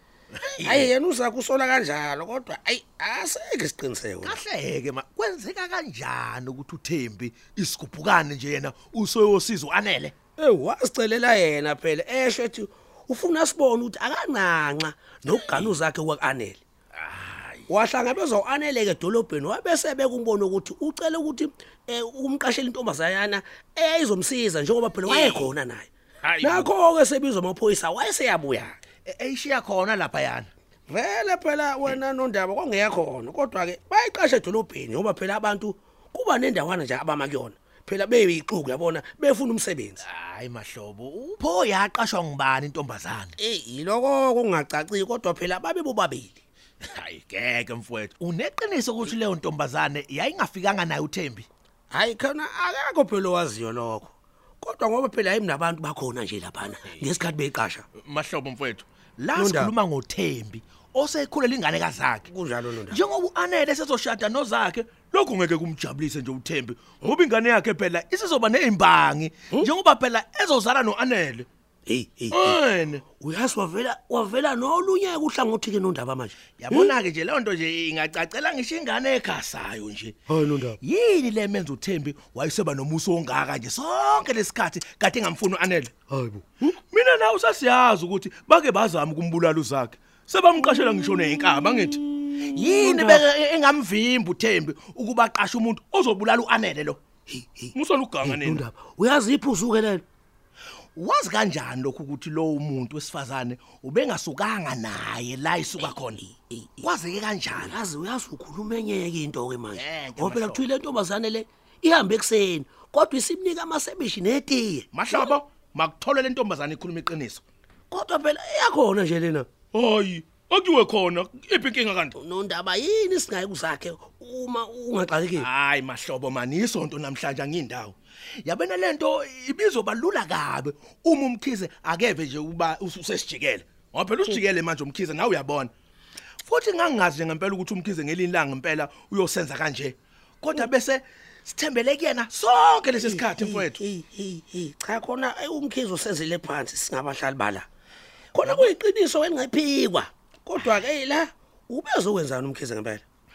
hayi yena uzakhe usola kanjalo kodwa ayi aseke siqiniseke wena. Kahleke ma kwenzeka kanjani ukuthi uThembi isigubhukane nje yena usoyosiza uanele? eh wasicelela yena phela esho ethi ufuna sibone ukuthi akancanca nokugana uzakhe kwaanele wahlangabezwa uaneleke edolobheni wabese bekumbono ukuthi ucela ukuthi eh, umqashele intombazanyana eyayizomsiza njengoba phela wayekhona naye Hayi bo. nakho-ke sebizwa amaphoyisa wayeseyabuya-ke E- Eyishiya khona lapha yana. vele phela wena nondaba kwakungeyakhona kodwa-ke bayiqasha edolobheni ngoba phela abantu kuba nendawana nje abama kuyona phela beyixuku yabona befuna umsebenzi Hayi mahlobo, upho yaqashwa ngubani intombazane? Eh yiloko kungacaci kodwa phela babe bobabili. Hayi ngeke mfowethu, uneqiniso ukuthi leyo ntombazane yayingafikanga naye uThembi. Hayi khona akekho phela owaziyo lokho. Kodwa ngoba phela hayi minabantu bakhona nje laphana ngesikhathi beyiqasha. Mahlobo mfowethu, la Nondaba. sikhuluma ngoThembi osekhulela ingane kaZakhe. Kunjalo lo ndaba. Njengoba uAnele esezoshada noZakhe, lokho ngeke kumjabulise nje uThembi. Ngoba ingane yakhe phela isizoba nezimbangi, njengoba phela ezozala noAnele. Hey hey. Ene. Uyazi wavela wavela nolunye uhlangothi ke nondaba manje. Yabona ke nje leyo nto nje ingacacela ngisho ingane ekhasayo nje. Hayi nondaba. Yini le menza uThembi wayeseba nomuso ongaka nje sonke lesikhathi kade engamfuni uAnele? Hayibo. Mina nawe sasiyazi ukuthi bake bazama ukumbulala uzakhe. Sebamqashela ngisho nenkaba ngithi. Yini beke e-, engamvimbi uThembi ukuba aqashe umuntu ozobulala uAnele lo. Musona uganga nini? Nondaba. Uyazi iphuzuke lelo. Wazi kanjani lokho ukuthi lo umuntu wesifazane ubengasukanga naye la isuka khona? Kwazeke kanjani? Yazi uyazi ukhuluma enye ke into ke manje. Eh, nje Ngoba phela mahlobo. kuthi le ntombazane le ihambe ekuseni kodwa isimnika amasebishi netiye mahlaba makuthole le ntombazana ikhuluma iqiniso kodwa phela iyakhona nje lena hayi akuyiwe khona iphi inkinga kanti nondaba yini singayi kuzakhe uma ungaxakekile hayi mahlobo mani isonto namhlanje angiyindawo yabena lento ibizobalula kabe uma umkhize akeve nje uba usesijikele ngoba phela usijikele manje umkhize nawe uyabona futhi ngangazi nje ngempela ukuthi umkhize ngelinye ilanga ngempela uyosenza kanje kodwa bese sithembele kuyena sonke lesisikhathi mfowethu Hey, hey, hey, cha khona eh, umkhizo sezile phansi singabahlali bala khona kuyiqiniso wenqephikwa kodwa ke la ubezokwenzana umkhize ngempela